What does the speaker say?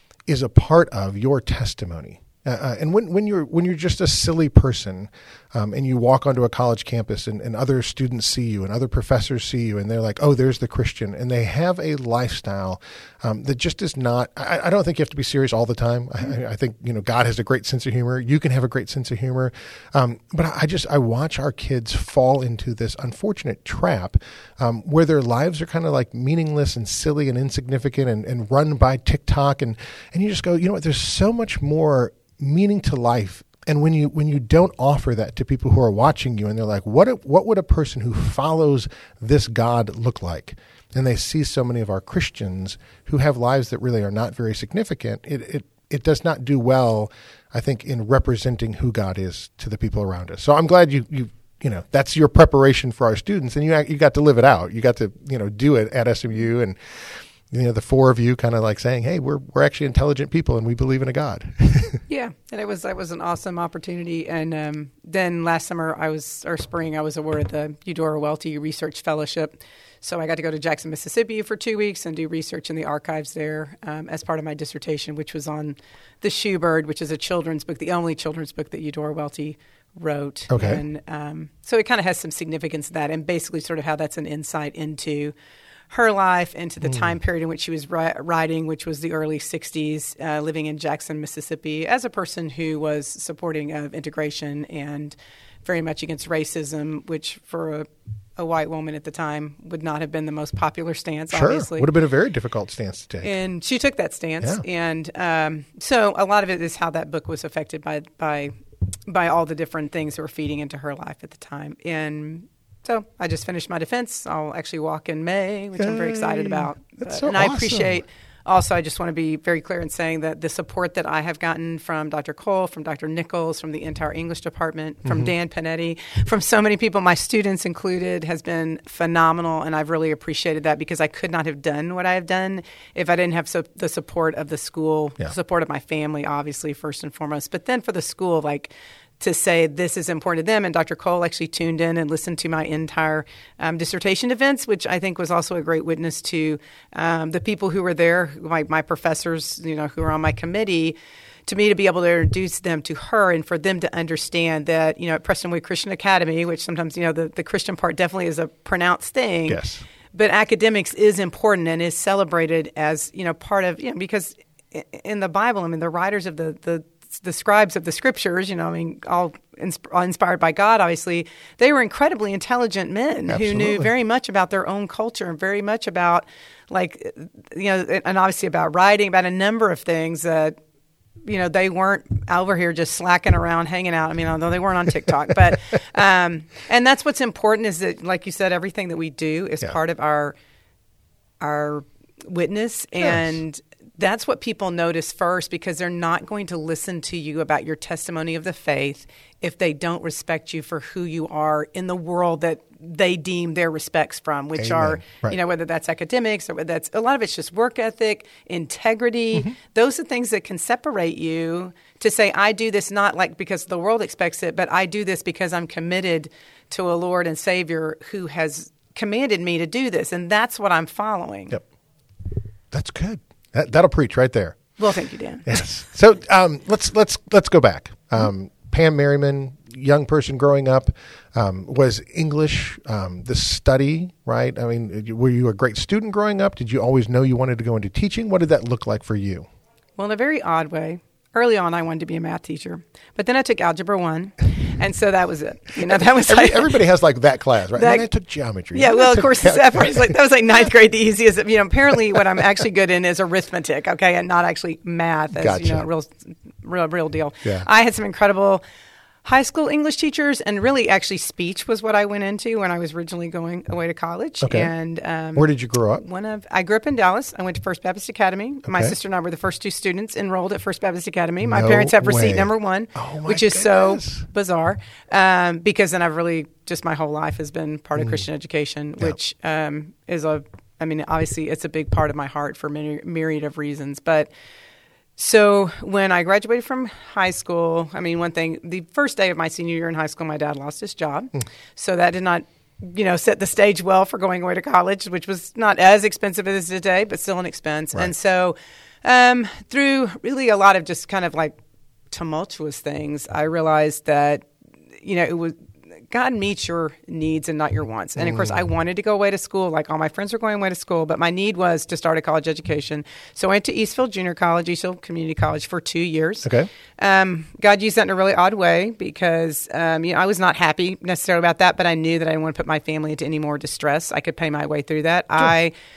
is a part of your testimony. Uh, uh, and when, when you're when you're just a silly person, um, and you walk onto a college campus, and, and other students see you, and other professors see you, and they're like, "Oh, there's the Christian," and they have a lifestyle um, that just is not. I, I don't think you have to be serious all the time. I, I think you know God has a great sense of humor. You can have a great sense of humor, um, but I I just I watch our kids fall into this unfortunate trap um, where their lives are kind of like meaningless and silly and insignificant and, and run by TikTok, and and you just go, you know what? There's so much more meaning to life. And when you when you don't offer that to people who are watching you and they're like what what would a person who follows this god look like? And they see so many of our christians who have lives that really are not very significant it it it does not do well i think in representing who god is to the people around us. So i'm glad you you you know that's your preparation for our students and you you got to live it out. You got to you know do it at SMU and you know the four of you kind of like saying hey we're we're actually intelligent people and we believe in a god Yeah, and it was that was an awesome opportunity. And um, then last summer, I was or spring, I was awarded the Eudora Welty Research Fellowship. So I got to go to Jackson, Mississippi for two weeks and do research in the archives there um, as part of my dissertation, which was on the Shoe Bird, which is a children's book, the only children's book that Eudora Welty wrote. Okay. And um, so it kind of has some significance in that, and basically sort of how that's an insight into her life into the time period in which she was ri- writing, which was the early 60s, uh, living in Jackson, Mississippi, as a person who was supporting of integration and very much against racism, which for a, a white woman at the time would not have been the most popular stance, Sure, obviously. would have been a very difficult stance to take. And she took that stance, Yeah. and um, so a lot of it is how that book was affected by by by all the different things that were feeding into her life at the time. And so I just finished my defense. I'll actually walk in May, which I'm very excited about. That's But- so and I appreciate also, I just want to be very clear in saying that the support that I have gotten from Dr. Cole, from Dr. Nichols, from the entire English department, from mm-hmm. Dan Panetti, from so many people, my students included, has been phenomenal. And I've really appreciated that because I could not have done what I have done if I didn't have so, the support of the school, Yeah. support of my family, obviously, first and foremost. But then for the school, like, to say this is important to them. And Dr. Cole actually tuned in and listened to my entire um, dissertation defense, which I think was also a great witness to um, the people who were there, my, my professors, you know, who were on my committee to me to be able to introduce them to her and for them to understand that you know at Prestonwood Christian Academy, which sometimes you know the, the Christian part definitely is a pronounced thing. Yes. But academics is important and is celebrated as you know part of you know because in the Bible, I mean the writers of the the the scribes of the scriptures, you know, I mean, all inspired by God, obviously, they were incredibly intelligent men Absolutely. who knew very much about their own culture and very much about, like, you know, and obviously about writing, about a number of things that you know they weren't over here just slacking around hanging out i mean although they weren't on tiktok but um, and that's what's important is that like you said everything that we do is Yeah. part of our our witness and that's what people notice first because they're not going to listen to you about your testimony of the faith if they don't respect you for who you are in the world that they deem their respects from, which Amen. are, Right. you know, whether that's academics or whether that's a lot of it's just work ethic, integrity. Mm-hmm. Those are things that can separate you to say, I do this not like because the world expects it, but I do this because I'm committed to a Lord and Savior who has commanded me to do this. And that's what I'm following. Yep. That's good. That, that'll preach right there. Well, thank you, Dan. Yes. So um, let's let's let's go back. Um, Pam Merryman, young person growing up, um, was English um, the study right? I mean, were you a great student growing up? Did you always know you wanted to go into teaching? What did that look like for you? Well, in a very odd way. Early on, I wanted to be a math teacher, but then I took algebra one, and so that was it. You know, that was Every, like, everybody has like that class, right? That- and then I took geometry. Yeah, well, of course, that was like that was like ninth grade, the easiest. You know, apparently, what I'm actually good in is arithmetic. Okay, and not actually math, as you Gotcha. know, real, real, real deal. Yeah. I had some incredible high school English teachers, and really, actually, speech was what I went into when I was originally going away to college. Okay. And um, Where did you grow up? one of I grew up in Dallas. I went to First Baptist Academy. My sister and I were the first two students enrolled at First Baptist Academy. My No parents have way. receipt number one, Oh, which is goodness. so bizarre um, because then I've really just my whole life has been part of Christian education, Mm. Yeah. which um, is a I mean obviously it's a big part of my heart for many myriad of reasons, but. So when I graduated from high school, I mean, one thing, the first day of my senior year in high school, my dad lost his job. Hmm. So that did not, you know, set the stage well for going away to college, which was not as expensive as today, but still an expense. Right. And so um, through really a lot of just kind of like tumultuous things, I realized that, you know, it was God meets your needs and not your wants. And of course, I wanted to go away to school, like all my friends were going away to school, but my need was to start a college education. So I went to Eastfield Junior College, Eastfield Community College for two years. Okay. Um, God used that in a really odd way because um, you know I was not happy necessarily about that, but I knew that I didn't want to put my family into any more distress. I could pay my way through that. I,